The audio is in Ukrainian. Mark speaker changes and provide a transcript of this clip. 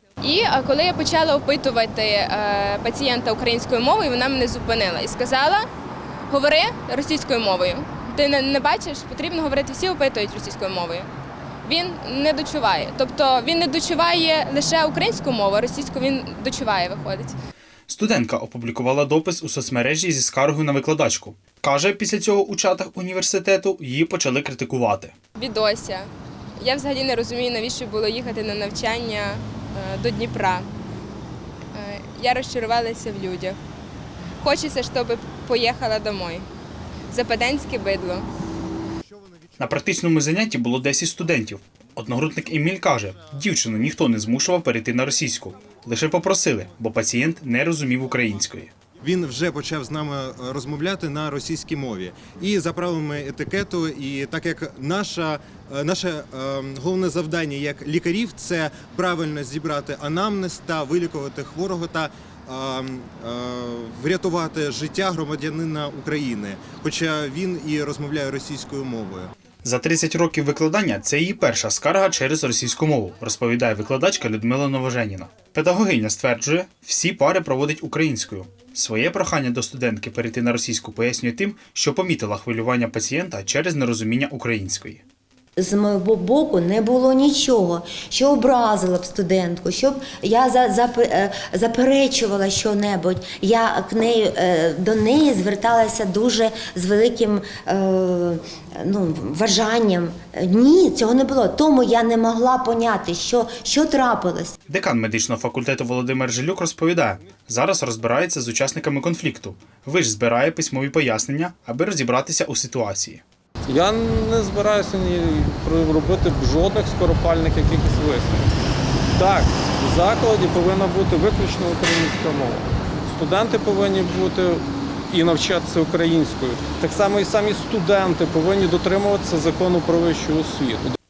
Speaker 1: І е, коли я почала опитувати е, пацієнта українською мовою, вона мене зупинила і сказала: говори російською мовою. Ти не, бачиш, потрібно говорити, всі опитують російською мовою. Він не дочуває. Тобто він не дочуває лише українську мову, а російську він дочуває, виходить.
Speaker 2: Студентка опублікувала допис у соцмережі зі скаргою на викладачку. Каже, після цього у чатах університету її почали критикувати.
Speaker 1: Відося. Я взагалі не розумію, навіщо було їхати на навчання е, до Дніпра. Е, Я розчарувалася в людях. Хочеться, щоб поїхала домой. Западенське бидло.
Speaker 2: На практичному занятті було 10 студентів. Одногрупник Еміль каже, дівчину ніхто не змушував перейти на російську. Лише попросили, бо пацієнт не розумів української.
Speaker 3: Він вже почав з нами е, розмовляти на російській мові. І за правилами етикету, і так як наша, е, наше е, головне завдання як лікарів це правильно зібрати анамнез та вилікувати хворого та врятувати життя громадянина України, хоча він і розмовляє російською мовою.
Speaker 2: За 30 років викладання це її перша скарга через російську мову, розповідає викладачка Людмила Новоженіна. Педагогиня стверджує, всі пари проводить українською. Своє прохання до студентки перейти на російську пояснює тим, що помітила хвилювання пацієнта через нерозуміння української.
Speaker 4: З мого боку не було нічого, що образило б студентку, щоб я за, е, заперечувала що-небудь. Я к неї, е, до неї зверталася дуже з великим е, ну, вважанням. Ні, цього не було. Тому я не могла поняти, що, що трапилось.
Speaker 2: Декан медичного факультету Володимир Жилюк розповідає, зараз розбирається з учасниками конфлікту. Виш збирає письмові пояснення, аби розібратися у ситуації.
Speaker 5: Я не збираюся ні робити жодних скоропальних якихось висновків. Так, в закладі повинна бути виключно українська мова. Студенти повинні бути і навчатися українською. Так само і самі студенти повинні дотримуватися закону про вищу освіту.